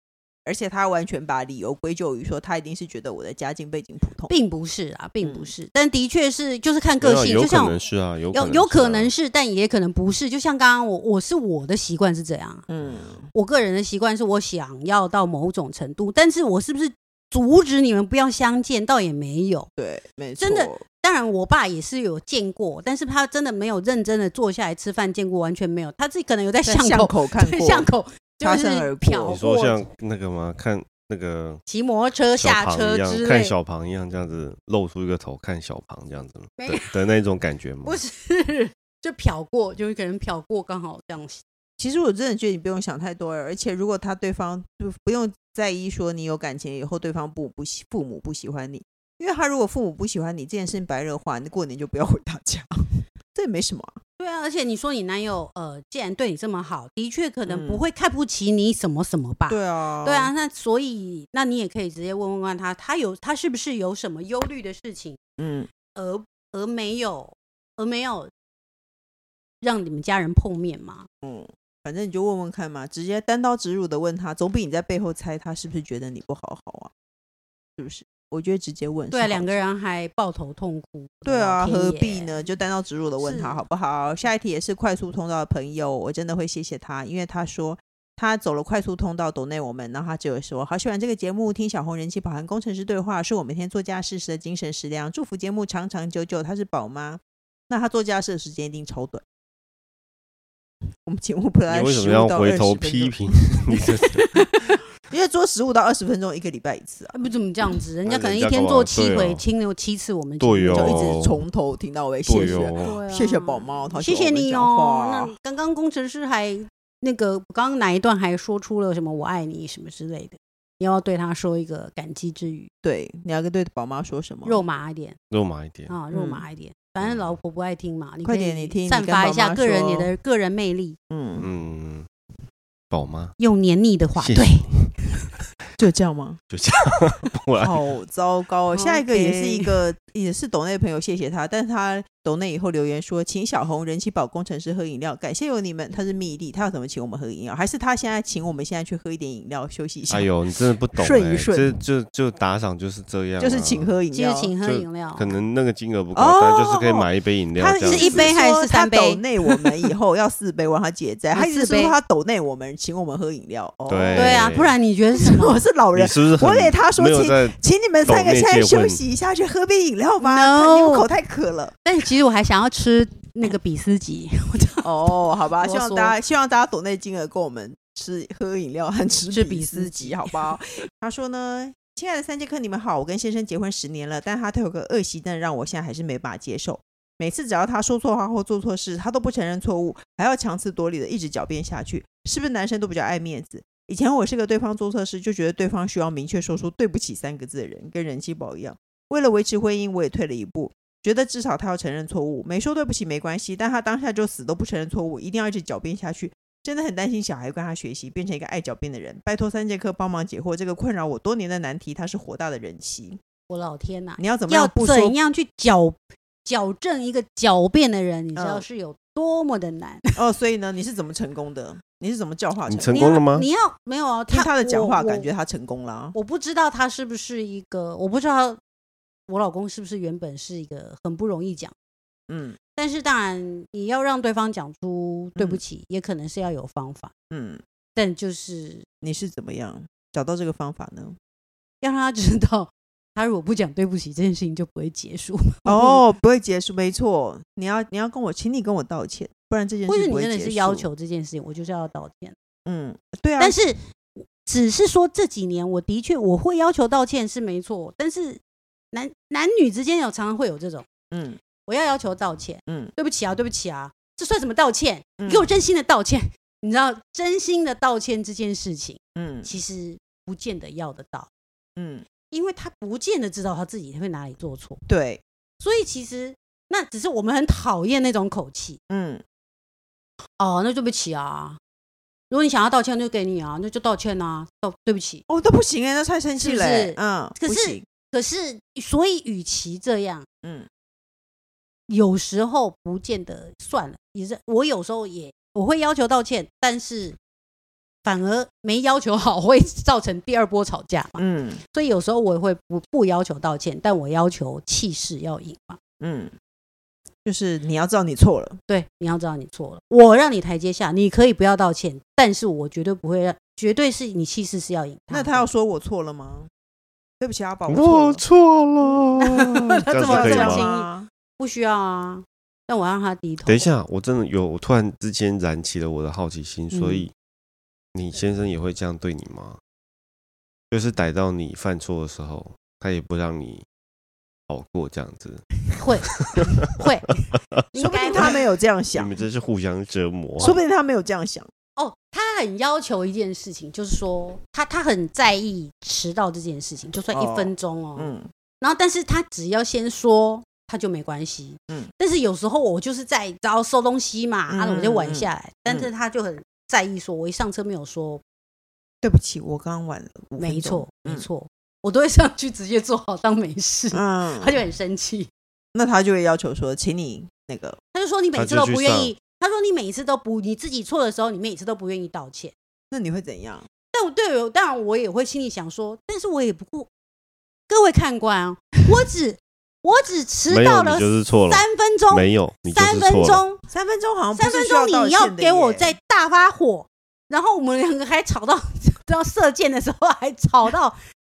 而且她完全把理由归咎于说她一定是觉得我的家境背景普通。并不是啊，并不嗯是，但的确是就是看没有个性，有就可像能是啊，有有能有有可能是，但也可能不是。就像刚刚我我是我的习惯是这样啊，嗯，我个人的习惯是我想要到某种程度，但是我是不是阻止你们不要相见，倒也没有。对，没错，真的当然，我爸也是有见过，但是他真的没有认真的坐下来吃饭见过，完全没有。他自己可能有在在巷巷口，口看对过，巷口就擦身而是过瞟你说过像那个吗？看那个骑摩托车小下庞车一样之，看类，小庞一样这样子露出一个头看小庞这样子没的的那种感觉吗不？是就瞟过，就一个人瞟过，刚好这样。其实我真的觉得你不用想太多了，而且如果他对方就不用在意说你有感情以后对方不不喜父母不喜欢你，因为他如果父母不喜欢你这件事情白热化，你过年就不要回他家， 这也没什么啊、对啊，而且你说你男友呃，既然对你这么好，的确可能不嗯会看不起你什么什么吧？对啊，对啊，，那所以那你也可以直接问问看他，他有他是不是有什么忧虑的事情，嗯而而没有而没有让你们家人碰面吗？嗯，反正你就问问看嘛，直接单刀直入的问他，总比你在背后猜他是不是觉得你不好好啊，是不是？我觉得直接问是对、好的，啊，两个人还抱头痛哭。对啊，老天何爷必？呢？就单刀直入的问他是好不好？下一题也是快速通道的朋友，我真的会谢谢他，因为他说他走了快速通道，懂内我们，然后他只有说好喜欢这个节目，听小红人气宝函工程师对话，是我每天做家事时的精神食粮，祝福节目长长久久。他是宝妈，那他做家事的时间一定超短。我们节目不来你为什十么五要到回20头分批钟 评你的？因为做十五到二十分钟一个礼拜一次啊，哎不怎么这样子，人家那可能哎人一家天干做嘛七对回，哦听了七次我们对节目就哦一直从头听到尾，谢对谢、哦，谢谢宝。猫，他 啊谢喜欢谢我们你讲哦。话啊那刚刚工程师还那个，刚刚哪一段还说出了什么“我爱你”什么之类的，你要不要对他说一个感激之语，对，你要跟对宝妈说什么？肉麻一点肉麻一点，啊，肉嗯麻一点。反正老婆不爱听嘛，你快可点以你听你散跟发爸一下妈个人你说的个人魅力，嗯，嗯，宝妈用黏腻的话，谢谢对，就这样吗？就这样，不然好糟糕、哦！下一个也是 OK 一个也是懂内朋友，谢谢他，但是他抖内以后留言说，请小红人气宝工程师喝饮料，感谢有你们。他是蜜莉，他要怎么请我们喝饮料？还是他现在请我们现在去喝一点饮料休息一下？哎呦，你真的不懂、欸，顺一顺这就就打赏就是这样、啊，就是请，喝饮就是料，请喝就饮料可。能那个金额不够，哦但就是可以买一杯饮料他这样是一子杯还是三杯他抖内我们以后要四杯，我让他 解债。啊他一直四说杯他抖内我们，请我们喝饮料。哦，对对啊，不然你觉得是什 么我是老你人，是不是很我给他说没有请在请你们三抖个内现在结休婚息一下，去喝杯饮料吧。 No 因为我口太渴了。但其实我还想要吃那个比 斯吉，哦，好吧，啰希望嗦大家希望大家抖内金额够我们吃喝饮料和吃吃比比斯斯吉，吉好不好？ 他说呢，亲爱的三节课，你们好，我跟先生结婚十年了，但他都有个恶习，但让我现在还是没办法接受。每次只要他说错话或做错事，他都不承认错误，还要强词夺理的一直狡辩下去，是不是男生都比较爱面子？以前我是个对方做错事就觉得对方需要明确说出“对不起”三个字的人，跟人气宝一样。为了维持婚姻，我也退了一步，觉得至少他要承认错误，没说对不起没关系，但他当下就死都不承认错误，一定要一直狡辩下去，真的很担心小孩跟他学习，变成一个爱狡辩的人。拜托三节课帮忙解惑这个困扰我多年的难题，他是火大的人妻，我老天 呐、你要怎么要样不说怎？样去矫矫正一个狡辩的人，你知道嗯是有多么的难？哦，所以呢，你是怎么成功的？你是怎么教化你成成你功要了吗你要没有啊听他的讲话，我感觉他成功了啊。我我不知道他是不是一个，我不知道我老公是不是原本是一个很不容易讲，嗯但是当然你要让对方讲出对不起，也可能是要有方法，嗯，但就是你是怎么样找到这个方法呢？要让他知道，他如果不讲对不起，这件事情就不会结束。哦，不会结束，没错。你要你要跟我，请你跟我道歉，不然这件或者事你不会真的结束。是要，求这件事情，我就是要道歉。嗯，对啊。但是只是说这几年，我的确我会要求道歉是没错，但是男男女之间有常常会有这种，嗯我要要求道歉，嗯对不起啊，对不起啊，这算什么道歉？嗯，你给我真心的道歉， 你知道真心的道歉这件事情，嗯其实不见得要得到，嗯，因为他不见得知道他自己会哪里做错，对，所以其实那只是我们很讨厌那种口气嗯哦，那对不起啊。如果你想要道歉，就给你啊，那就道歉啊，道对不起。哦，都不行哎，那太生是气不了欸是，嗯，可不是行可是，所以与其这样，嗯有时候不见得算了，也是我有时候也我会要求道歉，但是反而没要求好，会造成第二波吵架嘛。嗯所以有时候我也会不不要求道歉，但我要求气势要赢嘛。嗯，就是你要知道你错了，对，你要知道你错了，我让你台阶下，你可以不要道歉，但是我绝对不会让，绝对是你气势是要赢的。那他要说我错了吗？对不起，阿宝，我错错 了，这这样么子可以这么吗轻？易吗？不需要啊，但我让他低头。等一，下，我真的有，我突然之间燃起了我的好奇心，嗯所以你先生也会这样对你吗？就是逮到你犯错的时候，他也不让你好过这样子， 会会，说不定应该他会没有这样你想，们真是互相折磨啊。说不定他没有这样想，哦，他很要求一件事情，就是说他他很在意迟到这件事情，就算哦一分钟哦。嗯然后，但是他只要先说，他就没关系。嗯嗯，但是有时候我就是在然后收东西嘛，嗯啊，我就晚下来，但嗯是他就很在意说，我一上车没有说，对不起，我刚晚了，五分没错钟，没，错，我都会上去直接做好当没事，嗯 他就很生气，那他就会要求说，请你那个，他就说你每次他都就去不愿意，他说你每一次都不，你自己错的时候，你每次都不愿意道歉。那你会怎样？但我对我当然我也会心里想说，但是我也不顾各位看官啊，我只我只迟没到有，了你就是错了，三分钟，没有，你就三是分错了。钟，三分钟好像不三是分需要钟道你要歉的给我耶再大发火，然后我们两个还吵到 到射箭的时候还吵到，